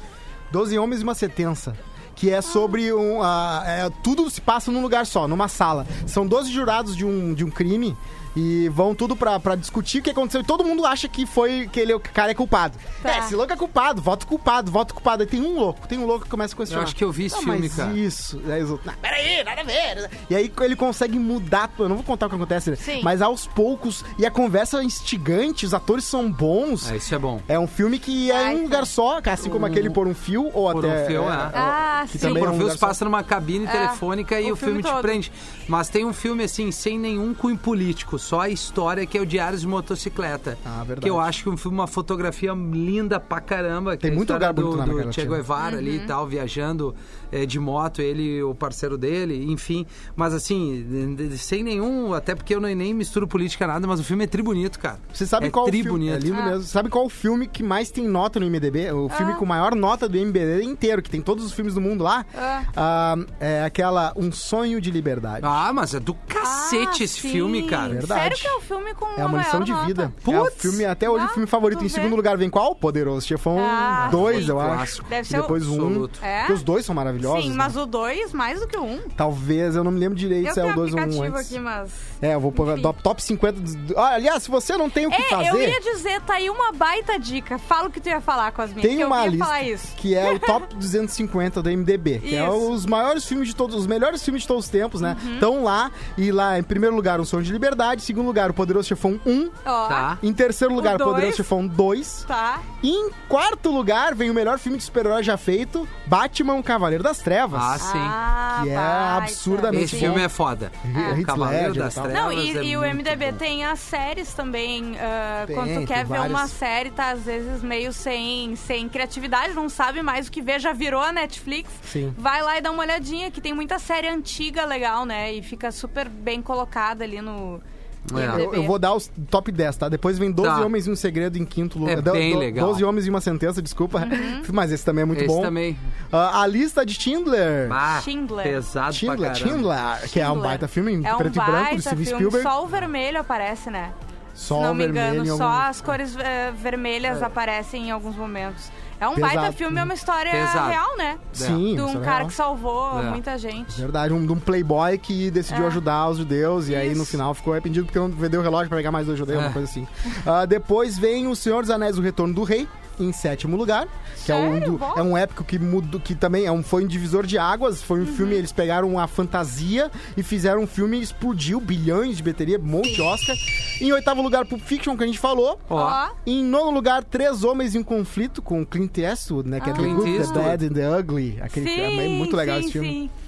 12 Homens e uma Sentença. Que é sobre um. ah, é, tudo se passa num lugar só, numa sala. São 12 jurados de um, de um crime. E vão tudo pra, pra discutir o que aconteceu. E todo mundo acha que foi que ele, o cara é culpado. Tá. É, esse louco é culpado, voto culpado, voto culpado. Aí tem um louco, tem um louco que começa a questionar. Eu acho que eu vi esse filme, mas cara. Isso. Aí os outros, "Não, e aí ele consegue mudar. Eu não vou contar o que acontece, né? Sim. Mas aos poucos. E a conversa é instigante, os atores são bons. É, isso é bom. É um filme que é Ai, um lugar só, cara, assim como aquele Por um Fio ou Por até. um Fio, é. Ah, que sim. Sim, também por é um lugar filmes só. passa numa cabine telefônica e É, o o filme, filme todo. te prende. Mas tem um filme, assim, sem nenhum cunho político, só a história, que é o Diários de Motocicleta. Ah, verdade. Que eu acho que é um filme, uma fotografia linda pra caramba. que Tem é a muito história lugar bonito na do, do América Che Latina. Guevara ali Uhum. e tal, viajando eh, de moto, ele e o parceiro dele, enfim. Mas assim, de- de- sem nenhum, até porque eu nem- nem misturo política nada, mas o filme é tri bonito, cara. Você sabe é qual o tri filme? bonito. É Ah. lindo mesmo. Sabe qual o filme que mais tem nota no IMDB? O filme com maior nota do IMDB inteiro, que tem todos os filmes do mundo lá. Ah. Ah, é aquela Um Sonho de Liberdade. Ah, mas é do cacete Ah, esse sim. filme, cara. Verdade. Sério que é o filme com É a uma lição maior de nota? vida. É o Putz! filme, até hoje, Ah, o filme favorito. tu Em segundo vê. lugar vem qual? Poderoso Chefão Ah, 2, sim. eu acho. Clássico. Deve E ser depois o... o 1. Um, absoluto. É? Porque os dois são maravilhosos. Sim, né? mas o dois mais do que o um. Talvez, eu não me lembro direito Eu se é tenho o 2 ou aplicativo 1 antes. aqui, mas... É, eu vou pôr Enfim. do- top 50. Dos... do- Ah, aliás, se você não tem o que É, eu fazer, ia dizer, tá aí uma baita dica. Fala o que tu ia falar, Cosminha. que tem eu uma ia lista falar isso. que é o top 250 do MDB, que é Isso. Uhum. os maiores filmes de todos, os melhores filmes de todos os tempos, né? Estão lá e lá em primeiro lugar, Um Sonho de Liberdade, Em segundo lugar, o Poderoso Chefão 1. Ó, Tá. Em terceiro lugar, o dois. Poderoso Chefão 2. tá. E em quarto lugar, vem o melhor filme de super-herói já feito, Batman, Cavaleiro das Trevas. Ah, sim. Ah, Que é baita. absurdamente Esse filme é foda. É. O Cavaleiro Heath das Trevas. Ledger e Não, e, é e o muito MDB bom. tem as séries também. ah, Tem, quando tem tu quer ver uma várias. série, tá às vezes meio sem, sem criatividade, não sabe mais o que ver, já virou a Netflix. Sim. Vai lá e dá uma olhadinha, que tem muita série antiga legal, né? E fica super bem colocada ali no. no É. IMDb. Eu, eu vou dar os top 10, tá? Depois vem 12 Tá. Homens e um Segredo em quinto lugar. É Do- bem do- legal. 12 Homens e uma Sentença, desculpa. Uhum. Mas esse também é muito Esse bom. também. Ah, a Lista de Schindler. Ah, Schindler. Pesado pra Schindler, caramba. Schindler, que é um baita filme em É um preto e baita branco de Steven filme. Spielberg. Só o vermelho aparece, né? Só Se não me vermelho engano, em só algum- É. as cores eh, vermelhas aparecem em alguns momentos. É um Pesado. baita filme, é uma história Pesado. real, né? Sim, De isso é um cara real. que salvou É. muita gente. Verdade, um, de um playboy que decidiu ajudar os judeus e aí no É. Isso. final ficou arrependido porque não vendeu o relógio pra pegar mais dois judeus, É. uma coisa assim. Ah, depois vem O Senhor dos Anéis, O Retorno do Rei, em sétimo lugar, que é, um Sério? do- Bom. Uhum. é um épico que mudou, que também é um, foi um divisor de águas, foi um filme, eles pegaram a fantasia e fizeram um filme, explodiu bilhões de bilheteria, um monte de Oscar. Em oitavo lugar, Pulp Fiction, que a gente falou. Ó, Ó, Em nono lugar, Três Homens em um Conflito com Clint Eastwood, né? Que é The Clint Good, The Eastwood. Bad and The Ugly. Aquele filme é Ah, sim, muito legal sim, esse filme. sim.